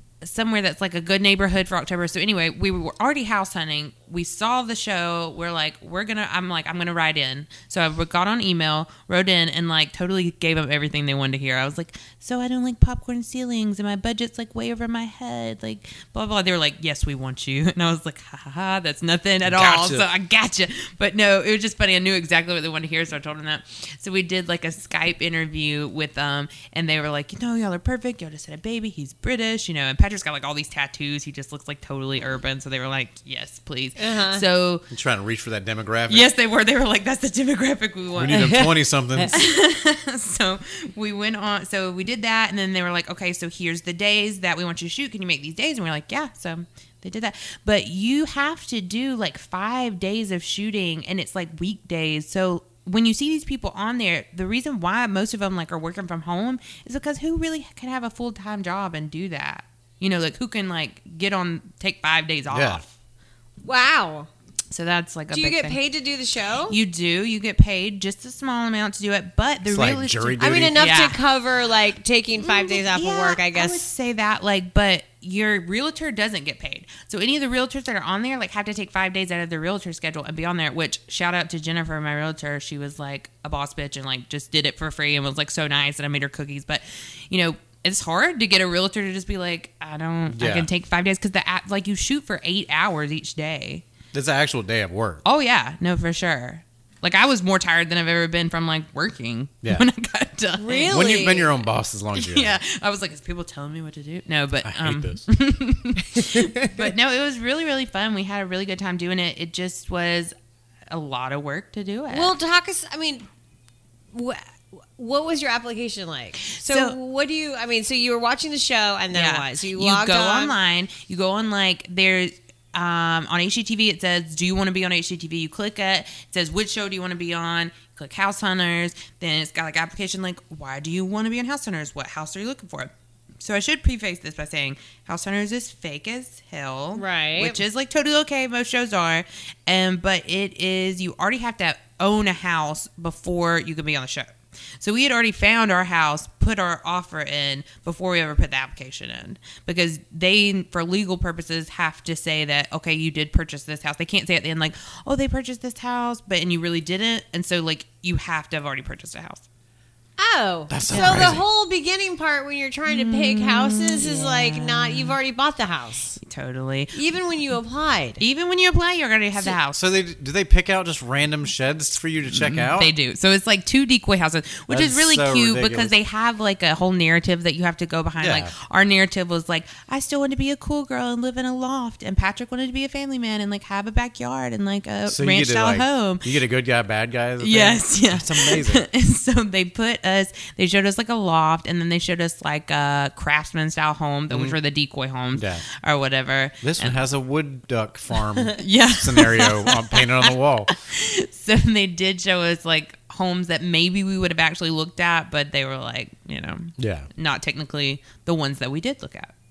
somewhere that's like a good neighborhood for october so anyway we were already house hunting we saw the show we're like we're gonna i'm like i'm gonna write in so i got on email wrote in and like totally gave up everything they wanted to hear i was like so i don't like popcorn ceilings and my budget's like way over my head like blah blah they were like yes we want you and i was like ha ha ha that's nothing at all Gotcha. so I gotcha. But no, it was just funny. I knew exactly what they wanted to hear, so I told them that. So we did like a Skype interview with them, and they were like, you know, y'all are perfect. Y'all just had a baby. He's British, you know. And Patrick's got like all these tattoos. He just looks like totally urban. So they were like, yes, please. Uh-huh. So I'm trying to reach for that demographic. yes, they were. They were like, that's the demographic we We want. need them 20 somethings. so we went on. So we did that, and then they were like, "Okay, so here's the days that we want you to shoot. Can you make these days?" And we are like, "Yeah." So they did that, but you have to do like five days of shooting, and it's like weekdays. So when you see these people on there, the reason why most of them like are working from home is because who really can have a full time job and do that? You know, like who can like get on take five days off? Yeah. Wow. So that's like a Do you big get thing. paid to do the show? You do. You get paid just a small amount to do it, but the It's like realistic jury I mean, duty? enough Yeah. Mm, to cover like taking five days off of Yeah, work, I guess. I would say that, like, but your realtor doesn't get paid. So any of the realtors that are on there, like, have to take five days out of their realtor schedule and be on there. Which shout out to Jennifer, my realtor. She was like a boss bitch and like just did it for free and was like so nice. And I made her cookies, but you know. It's hard to get a realtor to just be like, I don't, I Yeah. can take five days because the app, like, you shoot for eight hours each day. It's an actual day of work. Oh yeah, no, for sure. Like I was more tired than I've ever been from like working Yeah. when I got done. Really? When you've been your own boss as long as you Yeah, I was like, is people telling me what to do? No, but I hate um, this. but no, it was really really fun. We had a really good time doing it. It just was a lot of work to do it. Well, talk us. I mean, wh- what was your application like? So, So- what do you? I mean, so you were watching the show, and then what? So you logged go on. online. You go on like there's um, on HGTV. It says, "Do you want to be on HGTV?" You click it. It says, "Which show do you want to be on?" Click House Hunters. Then it's got like application like, "Why do you want to be on House Hunters? What house are you looking for?" So I should preface this by saying House Hunters is fake as hell, Right. Which is like totally okay. Most shows are, and but it is you already have to own a house before you can be on the show. So we had already found our house, put our offer in before we ever put the application in because they, for legal purposes, have to say that okay, you did purchase this house. They can't say at the end like, oh, they purchased this house, but and you really didn't, and so like you have to have already purchased a house. Oh, That's so so the crazy. whole beginning part when you're trying to pick houses Mm, is like not. You've already bought the house, Totally. even when you applied. Even when you apply, you're gonna have the house. So they do they pick out just random sheds for you to check out? Mm-hmm. They do. So it's like two decoy houses, which Oh. That's is really so cute ridiculous. because they have like a whole narrative that you have to go behind. Yeah. Like our narrative was like, I still want to be a cool girl and live in a loft, and Patrick wanted to be a family man and like have a backyard and like a So ranch you get to, style like, home. You get a good guy, bad guy. as a thing? Yes, yeah. That's amazing. and so they put us, they showed us like a loft, and then they showed us like a craftsman style home, which were the decoy homes Mm-hmm. Yeah. or whatever. This one has a wood duck farm Yeah. scenario on, painted on the wall. So they did show us like homes that maybe we would have actually looked at, but they were like, you know, Yeah, not technically the ones that we did look at.